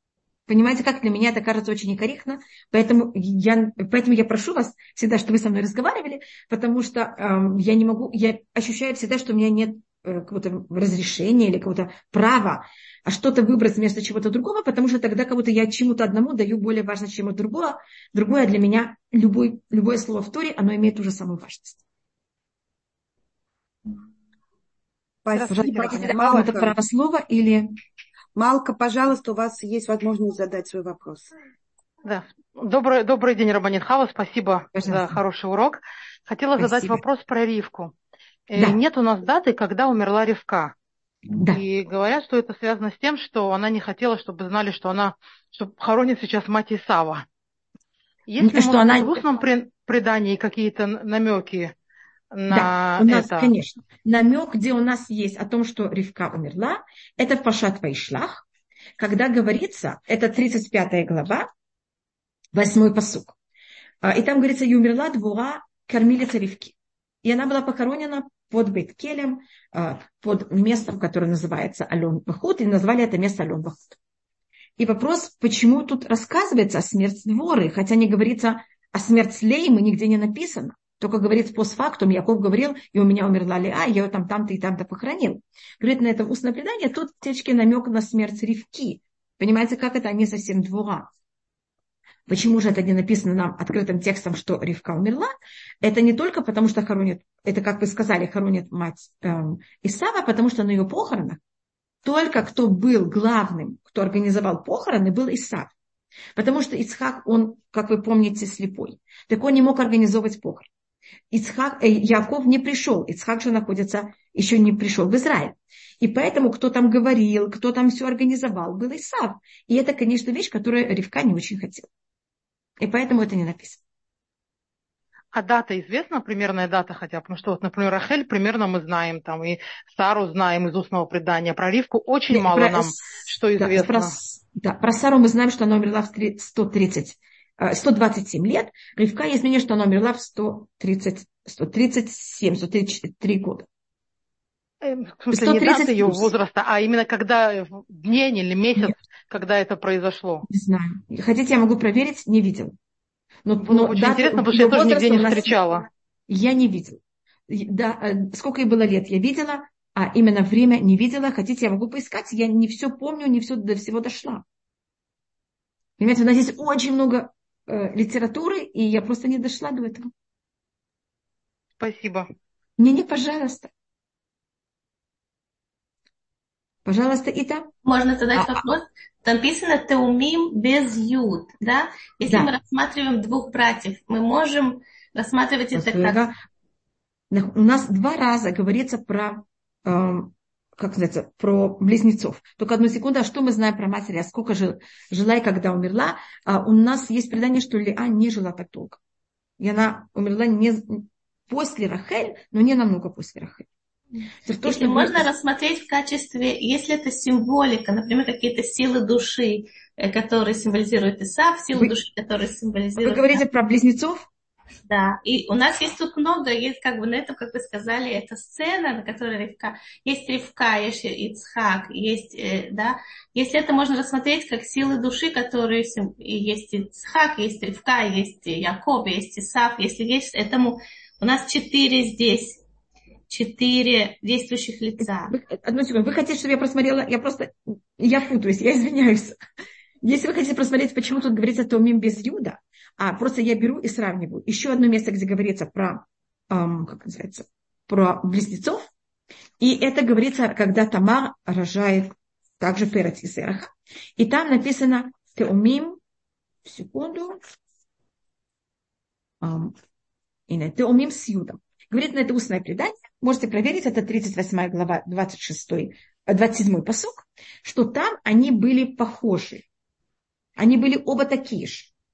Понимаете, как для меня это кажется очень некорректно, поэтому я, поэтому я прошу вас всегда, чтобы вы со мной разговаривали, потому что э, я не могу, я ощущаю всегда, что у меня нет э, какого-то разрешения или какого-то права а что-то выбрать вместо чего-то другого, потому что тогда будто я чему-то одному даю более важно, чем другое. Другое для меня, любой, любое слово в Торе, оно имеет ту же самую важность. Спасибо. Малка. Это право слова или... Малка, пожалуйста, у вас есть возможность задать свой вопрос. Да. Добрый, добрый день, Рабанит Хава. Спасибо Пожалуйста. за хороший урок. Хотела Спасибо. задать вопрос про Ривку. Э, да. Нет у нас даты, когда умерла Ривка. Да. И говорят, что это связано с тем, что она не хотела, чтобы знали, что она что хоронит сейчас мать Исава. Есть ли, что может, она... в устном предании какие-то намеки на да, у нас, это? конечно. Намек, где у нас есть о том, что Ривка умерла, это в Пашат Вайшлах, когда говорится, это 35 глава, 8 посук. А, и там говорится, и умерла двора кормилица Ривки. И она была похоронена под Бейткелем, а, под местом, которое называется Ален Бахут, и назвали это место Ален Бахут. И вопрос, почему тут рассказывается о смерти дворы, хотя не говорится о смерти Леймы, нигде не написано. Только говорит постфактум, Яков говорил, и у меня умерла Леа, я ее там там-то и там-то похоронил. Говорит на это устное предание, тут течки намек на смерть Ривки. Понимаете, как это? Они совсем двора. Почему же это не написано нам открытым текстом, что Ривка умерла? Это не только потому, что хоронит, это, как вы сказали, хоронит мать эм, Исава, потому что на ее похоронах только кто был главным, кто организовал похороны, был Исав. Потому что Ицхак, он, как вы помните, слепой. Так он не мог организовывать похорон. Ицхак, э, Яков не пришел. Ицхак же находится, еще не пришел в Израиль. И поэтому кто там говорил, кто там все организовал, был Исав. И это, конечно, вещь, которую Ривка не очень хотела. И поэтому это не написано. А дата известна, примерная дата хотя бы? Потому что, вот, например, Рахель примерно мы знаем, там, и Сару знаем из устного предания. Про Ривку очень Нет, мало про, нам что известно. Да про, да, про Сару мы знаем, что она умерла в 130, 127 э, лет. Ривка есть мнение, что она умерла в 130, 137, 133 года. Эм, в смысле, не дата ее возраста, а именно когда, день или месяц, Нет. когда это произошло? Не знаю. Хотите, я могу проверить? Не видел. Но, ну, но очень дату, интересно, потому что я тоже нигде не встречала. Я не видел. Да, э, сколько ей было лет, я видела, а именно время не видела. Хотите, я могу поискать, я не все помню, не все до всего дошла. Понимаете, у нас здесь очень много э, литературы, и я просто не дошла до этого. Спасибо. Не, не, пожалуйста. Пожалуйста, Ита. Можно задать а, вопрос? Там написано теумим без юд, да? Если да. мы рассматриваем двух братьев, мы можем рассматривать это как... У нас два раза говорится про, э, как называется, про близнецов. Только одну секунду, а что мы знаем про матери, а сколько жил, жила и когда умерла? А у нас есть предание, что Лиа не жила так долго. И она умерла не после Рахель, но не намного после Рахель. То, что можно рассмотреть в качестве, если это символика, например, какие-то силы души, э, которые символизируют Исав, силы Вы... души, которые символизируют... Вы говорите про близнецов? Да, и у нас есть тут много, есть как бы на этом, как вы сказали, это сцена, на которой Ривка, есть Ривка, есть Ицхак, есть, э, да, если это можно рассмотреть как силы души, которые есть Ицхак, есть Ривка, есть Яков, есть Исав, если есть этому, у нас четыре здесь, четыре действующих лица. Вы, одну секунду, вы хотите, чтобы я просмотрела, я просто, я путаюсь, я извиняюсь. Если вы хотите просмотреть, почему тут говорится Томим без Юда, а просто я беру и сравниваю. Еще одно место, где говорится про, эм, как называется, про близнецов. И это говорится, когда Тамар рожает также Перец и Сераха. И там написано Теумим, секунду, эм, Теумим с Юдом. Говорит на это устное предание. Можете проверить, это 38 глава, 26, 27 посок, что там они были похожи. Они были оба такие же.